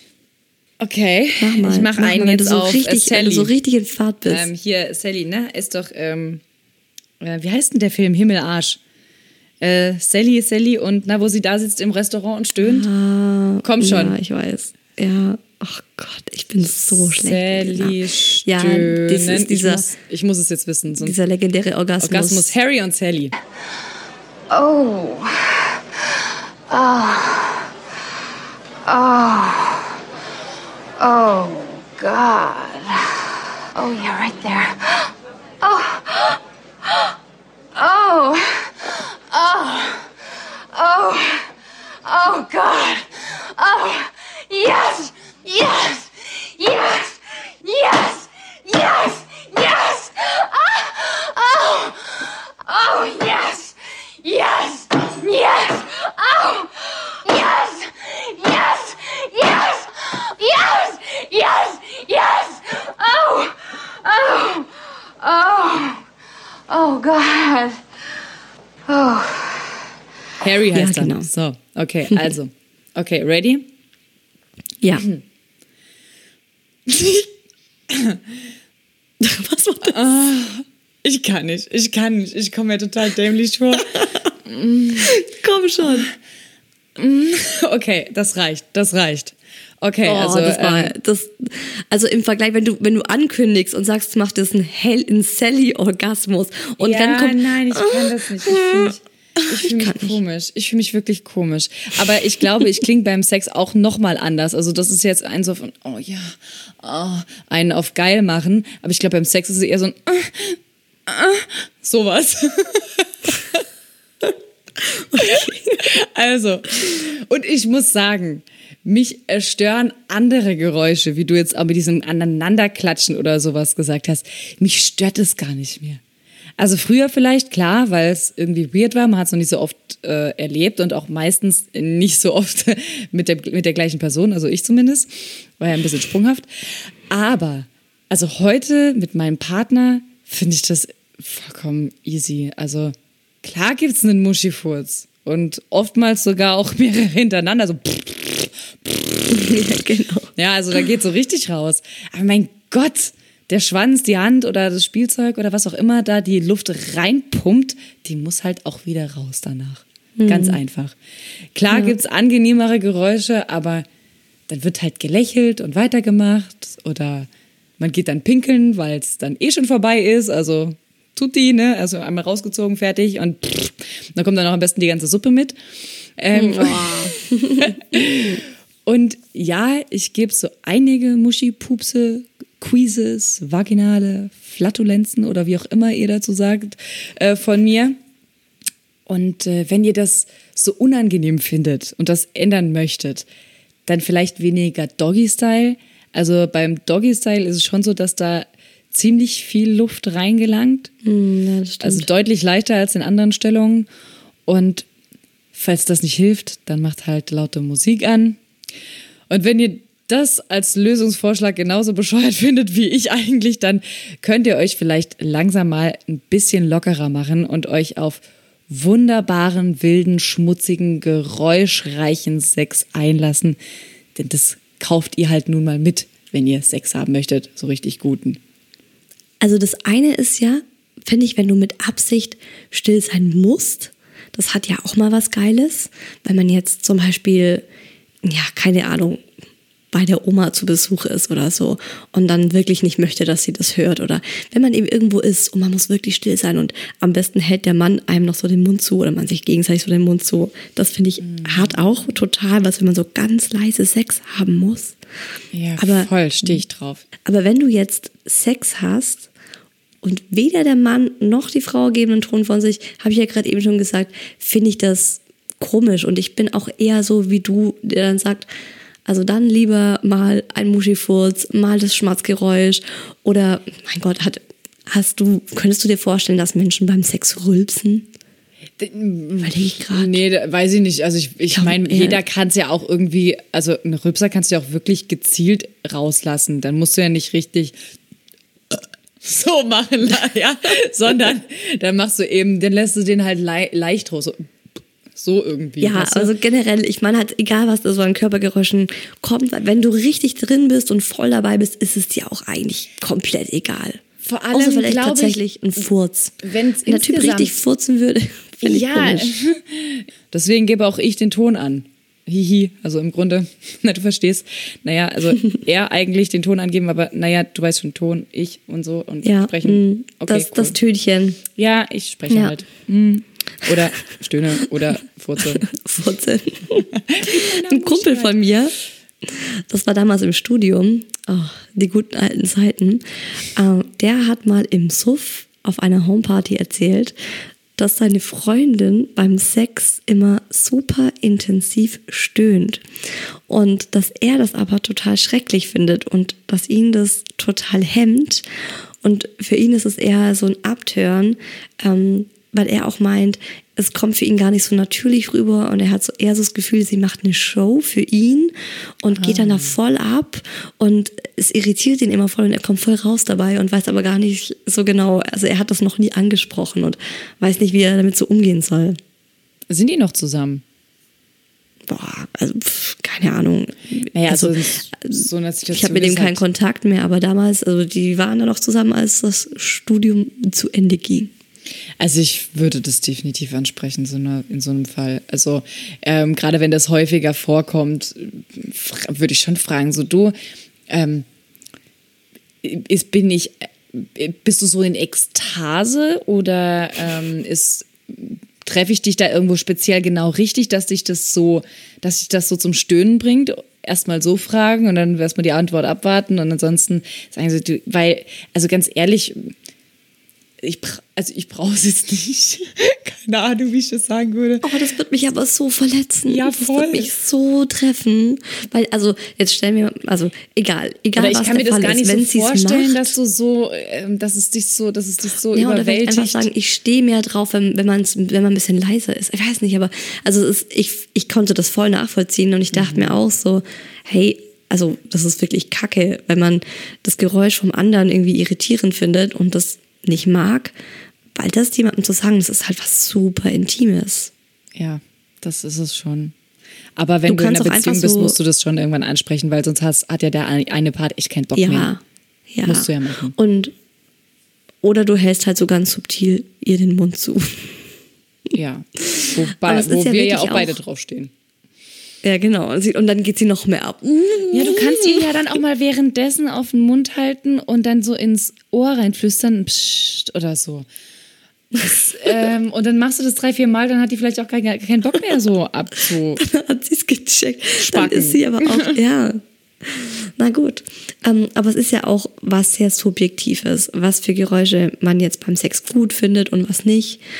Okay, Mach mal. ich mache mach einen mal, jetzt so auf richtig, äh, wenn du Sally. so richtig in Fahrt bist. ähm, hier, Sally, ne? Ist doch, ähm, äh, wie heißt denn der Film? Himmelarsch. Äh, Sally, Sally und, na, wo sie da sitzt im Restaurant und stöhnt. Komm schon. Ah, Ja, ich weiß. Ja, ach Gott, ich bin so schlecht. Sally Ja, das ist dieser, ich, muss, ich muss es jetzt wissen. Sonst dieser legendäre Orgasmus. Orgasmus Harry und Sally. Oh. Oh. Oh. Oh, God. Oh, yeah, right there. Oh. Oh. Oh. Oh. Oh, God. Oh. Yes. Yes! Yes! Yes! Yes! Yes! Ah! Oh! Oh, yes! Yes! Yes! Oh! Yes! Yes! Yes! Yes! Yes! Yes! Oh! Oh! Oh! Oh, God! Oh. Harry heißt ja, genau. er. So, okay, also. Okay, ready? Ja. Was war das? Ich kann nicht, ich kann nicht. Ich komme mir total dämlich vor. Komm schon. Okay, das reicht, das reicht. Okay, Oh, also. das war, ähm, das, also im Vergleich, wenn du, wenn du ankündigst und sagst, mach das ein Hell, ein Sally-Orgasmus und ja, dann kommt, nein, ich kann das nicht. Ich mich, ich fühl mich komisch. Ich fühle mich wirklich komisch. Aber ich glaube, ich klinge beim Sex auch nochmal anders. Also das ist jetzt ein so von, oh ja, oh, einen auf geil machen. Aber ich glaube, beim Sex ist es eher so ein, äh, äh, sowas. Also, und ich muss sagen, mich stören andere Geräusche, wie du jetzt auch mit diesem Aneinanderklatschen oder sowas gesagt hast. Mich stört es gar nicht mehr. Also früher vielleicht, klar, weil es irgendwie weird war, man hat es noch nicht so oft äh, erlebt und auch meistens nicht so oft mit der, mit der gleichen Person, also ich zumindest, war ja ein bisschen sprunghaft. Aber, also heute mit meinem Partner finde ich das vollkommen easy. Also klar gibt's einen Muschifurz und oftmals sogar auch mehrere hintereinander, so ja, genau. ja, also da geht so richtig raus. Aber mein Gott, der Schwanz, die Hand oder das Spielzeug oder was auch immer da die Luft reinpumpt, die muss halt auch wieder raus danach. Ganz einfach. Klar gibt's angenehmere Geräusche, aber dann wird halt gelächelt und weitergemacht oder man geht dann pinkeln, weil es dann eh schon vorbei ist. Also tut die, ne? Also einmal rausgezogen, fertig und pff, dann kommt dann auch am besten die ganze Suppe mit. Ähm, und ja, ich gebe so einige Muschi-Pupse, Quizzes, Vaginale, Flatulenzen oder wie auch immer ihr dazu sagt, äh, von mir. Und äh, wenn ihr das so unangenehm findet und das ändern möchtet, dann vielleicht weniger Doggy-Style. Also beim Doggy-Style ist es schon so, dass da ziemlich viel Luft reingelangt. Ja, das stimmt. Also deutlich leichter als in anderen Stellungen. Und falls das nicht hilft, dann macht halt laute Musik an. Und wenn ihr das als Lösungsvorschlag genauso bescheuert findet wie ich eigentlich, dann könnt ihr euch vielleicht langsam mal ein bisschen lockerer machen und euch auf wunderbaren, wilden, schmutzigen, geräuschreichen Sex einlassen. Denn das kauft ihr halt nun mal mit, wenn ihr Sex haben möchtet, so richtig guten. Also das eine ist ja, finde ich, wenn du mit Absicht still sein musst, das hat ja auch mal was Geiles. Wenn man jetzt zum Beispiel, ja, keine Ahnung, bei der Oma zu Besuch ist oder so und dann wirklich nicht möchte, dass sie das hört oder wenn man eben irgendwo ist und man muss wirklich still sein und am besten hält der Mann einem noch so den Mund zu oder man sich gegenseitig so den Mund zu. Das finde ich hart auch total, was wenn man so ganz leise Sex haben muss. Ja, Aber- voll stehe ich drauf. Aber wenn du jetzt Sex hast und weder der Mann noch die Frau geben einen Ton von sich, habe ich ja gerade eben schon gesagt, finde ich das komisch. Und ich bin auch eher so wie du, der dann sagt, also dann lieber mal ein Muschifurz, mal das Schmatzgeräusch oder, mein Gott, hat, hast du, könntest du dir vorstellen, dass Menschen beim Sex rülpsen? Überlege ich gerade. Nee, da- weiß ich nicht. Also ich, ich meine, ja. jeder kann es ja auch irgendwie, also einen Rübser kannst du ja auch wirklich gezielt rauslassen. Dann musst du ja nicht richtig so machen, ja, sondern dann machst du eben, dann lässt du den halt lei leicht raus. So, so irgendwie. Ja, weißt du? also generell, ich meine halt, egal was da so an Körpergeräuschen kommt, wenn du richtig drin bist und voll dabei bist, ist es dir auch eigentlich komplett egal. Vor allem Außer vielleicht glaub ich, tatsächlich ein Furz. wenn's Wenn der Typ richtig furzen würde, finde ich ja, komisch. deswegen gebe auch ich den Ton an. Hihi, also im Grunde, na, du verstehst. Naja, also er eigentlich den Ton angeben, aber naja, du weißt schon, Ton, ich und so und Ja, sprechen. mh, Okay, das, cool. das Tönchen. Ja, ich spreche Ja. halt. Hm. Oder stöhne oder furze. Furzeln. Ein Kumpel von mir, das war damals im Studium, oh, die guten alten Zeiten, ähm, der hat mal im Suff auf einer Homeparty erzählt, dass seine Freundin beim Sex immer super intensiv stöhnt und dass er das aber total schrecklich findet und dass ihn das total hemmt und für ihn ist es eher so ein Abtören, ähm, weil er auch meint, es kommt für ihn gar nicht so natürlich rüber und er hat so eher so das Gefühl, sie macht eine Show für ihn und geht dann da voll ab und es irritiert ihn immer voll und er kommt voll raus dabei und weiß aber gar nicht so genau, also er hat das noch nie angesprochen und weiß nicht, wie er damit so umgehen soll. Sind die noch zusammen? Boah, also pff, keine Ahnung. Naja, also, also, so eine Situation. ich habe mit dem ist keinen Kontakt mehr, aber damals, also die waren dann noch zusammen, als das Studium zu Ende ging. Also ich würde das definitiv ansprechen so einer, in so einem Fall. Also ähm, gerade wenn das häufiger vorkommt, würde ich schon fragen, so du, ähm, ist, bin ich, äh, bist du so in Ekstase oder ähm, treffe ich dich da irgendwo speziell genau richtig, dass dich das so, dass dich das so zum Stöhnen bringt? Erstmal so fragen und dann erstmal die Antwort abwarten und ansonsten sagen sie, weil, also ganz ehrlich, ich, also ich brauche es jetzt nicht. Keine Ahnung, wie ich das sagen würde. Oh, das wird mich aber so verletzen. Ja, Das voll. wird mich so treffen. Weil, also, jetzt stellen wir, also, egal, egal Aber ich was kann mir der das Fall gar nicht ist, so vorstellen, macht, dass du so, ähm, dass es dich so, dass es dich so Ja, oder vielleicht überwältigt. einfach sagen, ich stehe mehr drauf, wenn, wenn, man's, wenn man ein bisschen leiser ist. Ich weiß nicht, aber also ist, ich, ich konnte das voll nachvollziehen und ich dachte mir auch so, hey, also das ist wirklich kacke, wenn man das Geräusch vom anderen irgendwie irritierend findet und das nicht mag, weil das jemandem zu sagen, das ist halt was super Intimes. Ja, das ist es schon. Aber wenn Du du, in einer Beziehung bist, so- musst du das schon irgendwann ansprechen, weil sonst hast, hat ja der eine Part echt keinen Bock Ja, mehr. ja. Musst du ja machen. Und oder du hältst halt so ganz subtil ihr den Mund zu. Ja. Wobei, wo ja wir ja auch beide auch- draufstehen. Ja, genau. Und dann geht sie noch mehr ab. Ja, du kannst ihn ja dann auch mal währenddessen auf den Mund halten und dann so ins Ohr reinflüstern, Psst oder so. Das, ähm, und dann machst du das drei, vier Mal, dann hat die vielleicht auch keinen keinen Bock mehr so abzu. Dann hat sie es gecheckt. Dann Spacken. ist sie aber auch, ja. Na gut. Ähm, aber es ist ja auch was sehr Subjektives, was für Geräusche man jetzt beim Sex gut findet und was nicht.